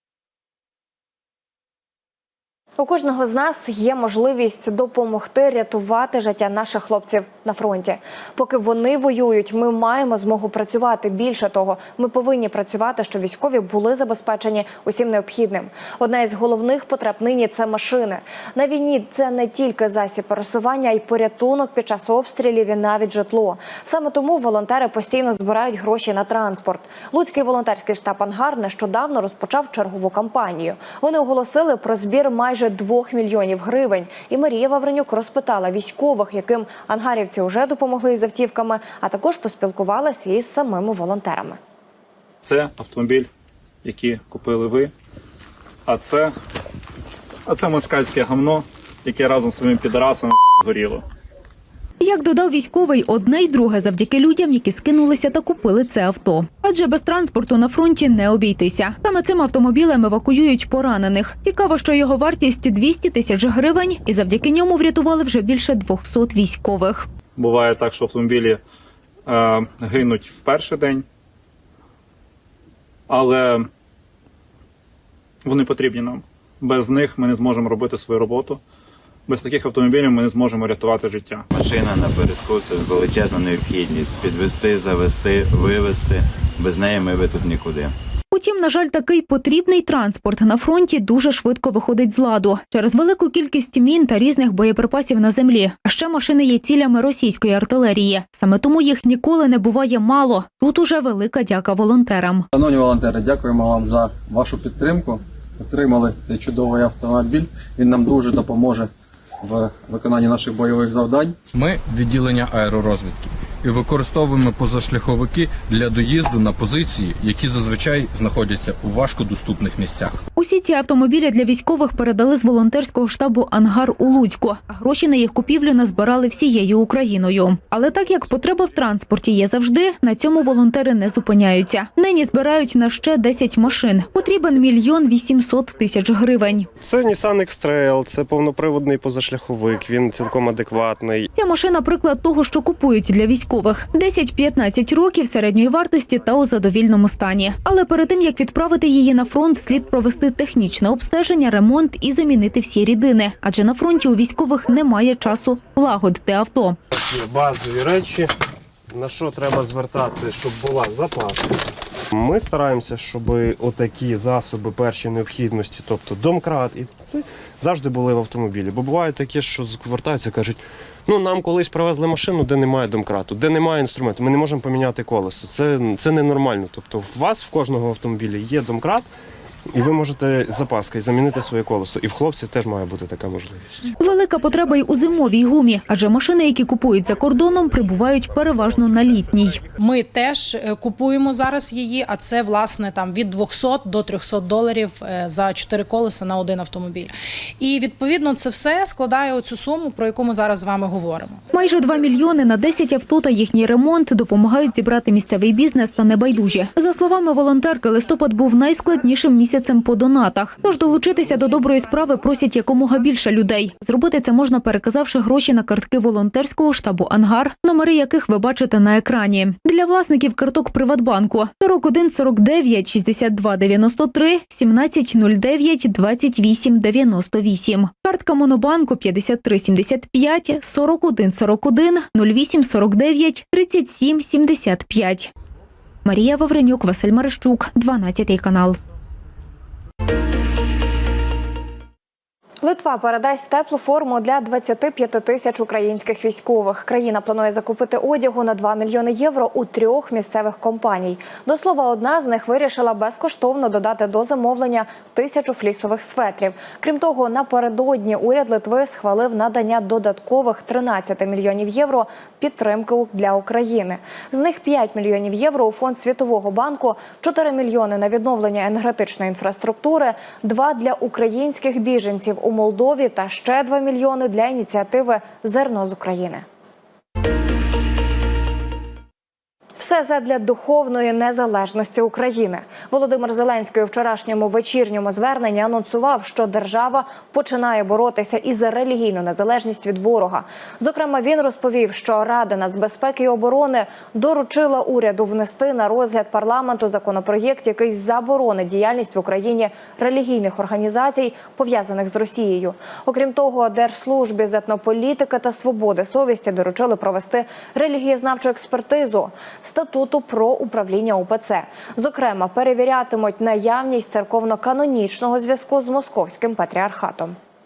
У кожного з нас є можливість допомогти рятувати життя наших хлопців на фронті. Поки вони воюють, ми маємо змогу працювати. Більше того, ми повинні працювати, щоб військові були забезпечені усім необхідним. Одна із головних потреб нині це машини. На війні це не тільки засіб пересування, а й порятунок під час обстрілів і навіть житло. Саме тому волонтери постійно збирають гроші на транспорт. Луцький волонтерський штаб Ангар нещодавно розпочав чергову кампанію. Вони оголосили про збір майже 2 мільйонів гривень. І Марія Вавренюк розпитала військових, яким ангарівці вже допомогли із автівками, а також поспілкувалася із самими волонтерами. Це автомобіль, який купили ви. А це, а це москальське гамно, яке разом з своїми підарасами згоріло. Як додав військовий, одне й друге завдяки людям, які скинулися та купили це авто. Адже без транспорту на фронті не обійтися. Саме цим автомобілем евакуюють поранених. Цікаво, що його вартість 200 тисяч гривень, і завдяки ньому врятували вже більше 200 військових. Буває так, що автомобілі е, гинуть в перший день, але вони потрібні нам. Без них ми не зможемо робити свою роботу. Без таких автомобілів ми не зможемо рятувати життя. Машина напередку це величезна необхідність. Підвести, завести, вивезти. Без неї ми би тут нікуди. Утім, на жаль, такий потрібний транспорт на фронті дуже швидко виходить з ладу через велику кількість мін та різних боєприпасів на землі. А ще машини є цілями російської артилерії. Саме тому їх ніколи не буває мало. Тут уже велика дяка волонтерам. Шановні волонтери, дякуємо вам за вашу підтримку. Отримали цей чудовий автомобіль. Він нам дуже допоможе в виконанні наших бойових завдань. Ми відділення аеророзвідки і використовуємо позашляховики для доїзду на позиції, які зазвичай знаходяться у важкодоступних місцях. Усі ці автомобілі для військових передали з волонтерського штабу Ангар у Луцьку. А гроші на їх купівлю назбирали всією Україною. Але так як потреба в транспорті є завжди, на цьому волонтери не зупиняються. Нині збирають на ще 10 машин. Потрібен мільйон вісімсот тисяч гривень. Це Nissan X-Trail, це повноприводний позашляховик, він цілком адекватний. Ця машина приклад того, що купують для військових. 10-15 років середньої вартості та у задовільному стані. Але перед тим як відправити її на фронт, слід провести технічне обстеження, ремонт і замінити всі рідини. Адже на фронті у військових немає часу лагодити авто. Базові речі, на що треба звертати, щоб була запаска. Ми стараємося, щоб отакі засоби першої необхідності, тобто домкрат, і це завжди були в автомобілі. Бо буває таке, що звертаються, кажуть, ну нам колись привезли машину, де немає домкрату, де немає інструменту, ми не можемо поміняти колесо. Це, це ненормально. Тобто, у вас в кожного автомобілі є домкрат, і ви можете з запаскою замінити своє колесо. І в хлопців теж має бути така можливість. Велика потреба й у зимовій гумі, адже машини, які купують за кордоном, прибувають переважно на літній. Ми теж е, купуємо зараз її, а це власне там від 200 до 300 доларів е, за 4 колеса на один автомобіль. І відповідно це все складає оцю суму, про яку ми зараз з вами говоримо. Майже 2 мільйони на 10 авто та їхній ремонт допомагають зібрати місцевий бізнес та небайдужі. За словами волонтерки, листопад був найскладнішим місяцем по донатах. Тож долучитися до доброї справи просять якомога більше людей. Зробити це можна, переказавши гроші на картки волонтерського штабу Ангар, номери яких ви бачите на екрані. Для власників карток Приватбанку 41 49 62 93 17 09 28 98. Картка Монобанку 53 75 41 41 08 49 37 75. Марія Вавренюк, Василь Марищук, 12 канал. Литва передасть теплу форму для 25 тисяч українських військових. Країна планує закупити одягу на 2 мільйони євро у трьох місцевих компаній. До слова, одна з них вирішила безкоштовно додати до замовлення тисячу флісових светрів. Крім того, напередодні уряд Литви схвалив надання додаткових 13 мільйонів євро підтримки для України. З них 5 мільйонів євро у фонд Світового банку, 4 мільйони на відновлення енергетичної інфраструктури, 2 для українських біженців у Молдові та ще 2 мільйони для ініціативи Зерно з України. Все задля духовної незалежності України. Володимир Зеленський у вчорашньому вечірньому зверненні анонсував, що держава починає боротися із релігійну незалежність від ворога. Зокрема, він розповів, що Рада нацбезпеки і оборони доручила уряду внести на розгляд парламенту законопроєкт, який заборонить діяльність в Україні релігійних організацій, пов'язаних з Росією. Окрім того, держслужбі з етнополітики та свободи совісті доручили провести релігієзнавчу експертизу статуту про управління УПЦ. Зокрема, перевірятимуть наявність церковно-канонічного зв'язку з московським патріархатом.